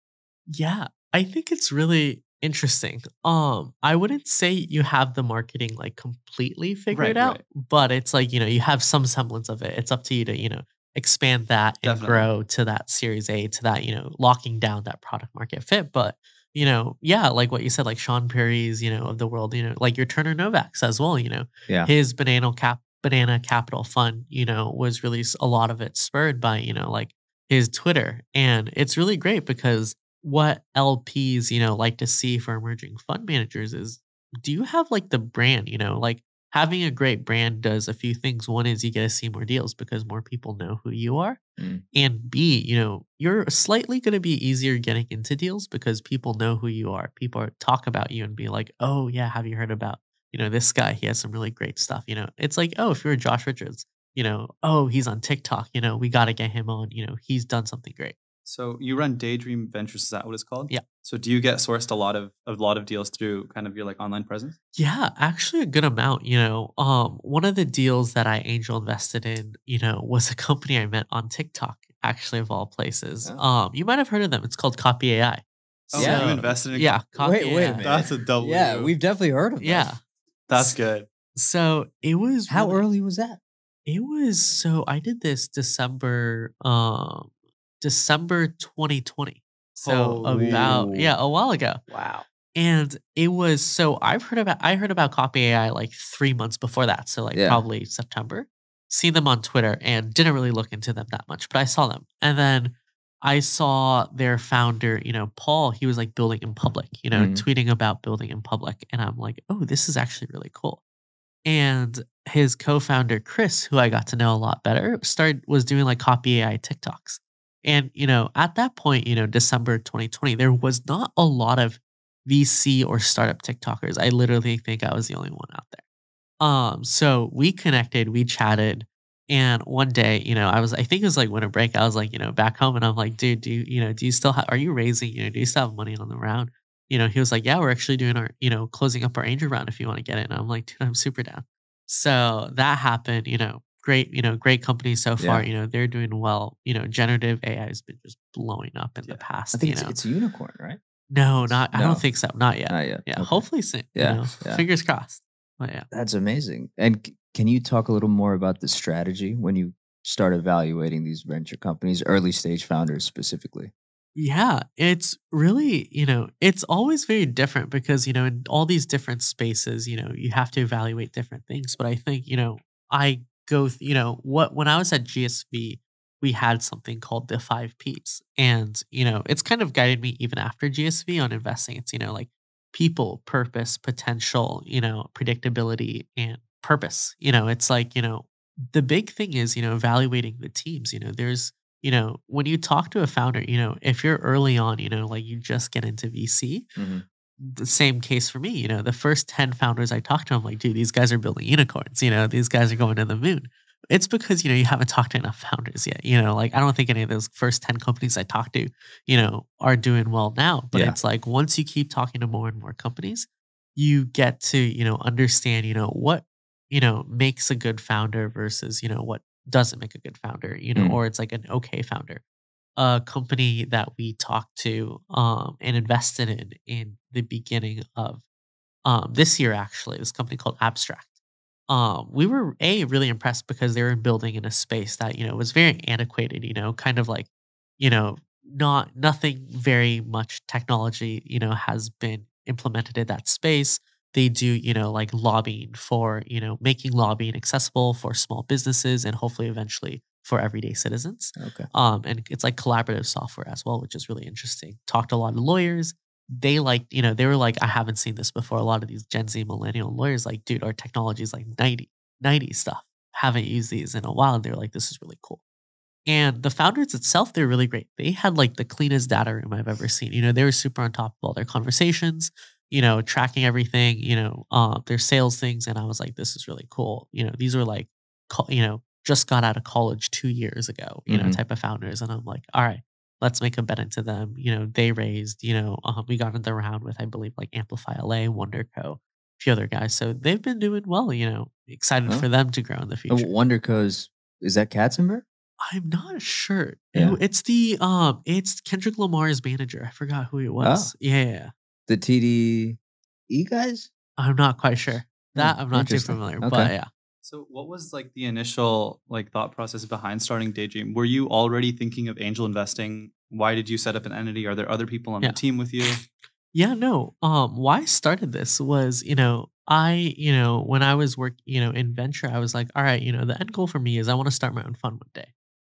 Yeah, I think it's really interesting. Um, I wouldn't say you have the marketing like completely figured Right, out, right. but it's like, you know, you have some semblance of it. It's up to you to, you know, expand that and Definitely. grow to that series A, to that, you know, locking down that product market fit. But, you know, yeah, like what you said, like Shaan Puri's, you know, of the world, you know, like your Turner Novak's as well, you know, Yeah. his banana cap banana capital fund you know was really a lot of it spurred by you know like his twitter. And it's really great because what lps you know like to see for emerging fund managers is do you have like the brand you know? Like having a great brand does a few things. One is you get to see more deals because more people know who you are. Mm. and b you know you're slightly going to be easier getting into deals because people know who you are. People are, talk about you and be like oh yeah have you heard about you know, this guy, he has some really great stuff. You know, it's like, oh, if you're Josh Richards, you know, oh, he's on TikTok, you know, we got to get him on. You know, he's done something great. So you run Daydream Ventures, is that what it's called? Yeah. So do you get sourced a lot of a lot of deals through kind of your like online presence? Yeah, actually a good amount. You know, um, one of the deals that I angel invested in, you know, was a company I met on TikTok, actually of all places. Oh. Um, you might have heard of them. It's called Copy AI. Oh, Yeah. you invested in Yeah, Copy Wait, wait AI. minute. That's a double. Yeah, move. we've definitely heard of that. Yeah. That's good. So it was How really- early was that? It was so I did this December um December 2020. So Holy- about yeah, a while ago. Wow. And it was so I've heard about I heard about Copy AI like three months before that. So like Yeah. probably September. Seen them on Twitter and didn't really look into them that much, but I saw them. And then I saw their founder, you know, Paul, he was like building in public, you know, Mhm. tweeting about building in public. And I'm like, oh, this is actually really cool. And his co-founder Chris, who I got to know a lot better, started was doing like copy AI TikToks. And you know, at that point, you know, December 2020, there was not a lot of VC or startup TikTokers. I literally think I was the only one out there. Um, so we connected, we chatted, and one day, you know, I was I think it was like winter break. I was like, you know, back home, and I'm like, dude, do you, you know, do you still have? Are you raising? You know, do you still have money on the round? You know, he was like, yeah, we're actually doing our, you know, closing up our angel round if you want to get in. I'm like, dude, I'm super down. So that happened, you know, great, you know, great company so far. Yeah. You know, they're doing well. You know, generative AI has been just blowing up in Yeah. the past. I think it's, it's a unicorn, right? no, not. I don't think so. Not yet. Not yet. yeah, Okay. hopefully soon. Yeah, you know, yeah. fingers crossed. But yeah. That's amazing. And can you talk a little more about the strategy when you start evaluating these venture companies, early stage founders specifically? Yeah, it's really, you know, it's always very different because, you know, in all these different spaces, you know, you have to evaluate different things. But I think, you know, I go, you know, what, when I was at GSV, we had something called the five Ps. And, you know, it's kind of guided me even after GSV on investing. It's, you know, like people, purpose, potential, you know, predictability and purpose. You know, it's like, you know, the big thing is, you know, evaluating the teams. You know, there's, you know, when you talk to a founder, you know, if you're early on, you know, like you just get into VC, Mhm. the same case for me. You know, the first 10 founders I talked to, I'm like, dude, these guys are building unicorns. You know, these guys are going to the moon. It's because, you know, you haven't talked to enough founders yet. You know, like I don't think any of those first 10 companies I talked to, you know, are doing well now. But Yeah. it's like once you keep talking to more and more companies, you get to, you know, understand, you know, what, you know, makes a good founder versus, you know, what doesn't make a good founder, you know, Mm. or it's like an okay founder. A company that we talked to um, and invested in in the beginning of um, this year, actually, this company called Abstract. Um, we were a really impressed because they were building in a space that you know was very antiquated, you know, kind of like you know not nothing very much technology you know has been implemented in that space they do you know like lobbying for you know making lobbying accessible for small businesses and hopefully eventually for everyday citizens. Okay. um and it's like collaborative software as well which is really interesting. Talked to a lot of lawyers. They like you know they were like i haven't seen this before. A lot of these gen z millennial lawyers like dude our technology is like 90 90 stuff. Haven't used these in a while. And they're like this is really cool. And the founders itself, they're really great. They had like the cleanest data room I've ever seen. You know, they were super on top of all their conversations, you know, tracking everything, you know, uh, their sales things. And I was like, this is really cool. You know, these were like, you know, just got out of college two years ago, you know, Mhm. type of founders. And I'm like, all right, let's make a bet into them. You know, they raised, you know, um, we got in the round with, I believe, like Amplify LA, WndrCo, a few other guys. So they've been doing well, you know, excited Oh. for them to grow in the And future. WndrCo's, is that Katzenberg? I'm not sure. Yeah. It's the um, it's Kendrick Lamar's manager. I forgot who he was. Oh. Yeah, yeah, yeah. The TDE guys? I'm not quite sure. That Hmm, I'm not too interesting. familiar. Okay. But yeah, So, what was like the initial like thought process behind starting Daydream? Were you already thinking of angel investing? Why did you set up an entity? Are there other people on Yeah. the team with you? yeah. No. Um, why I started this was you know I you know when I was work you know in venture I was like all right you know the end goal for me is I want to start my own fund one day,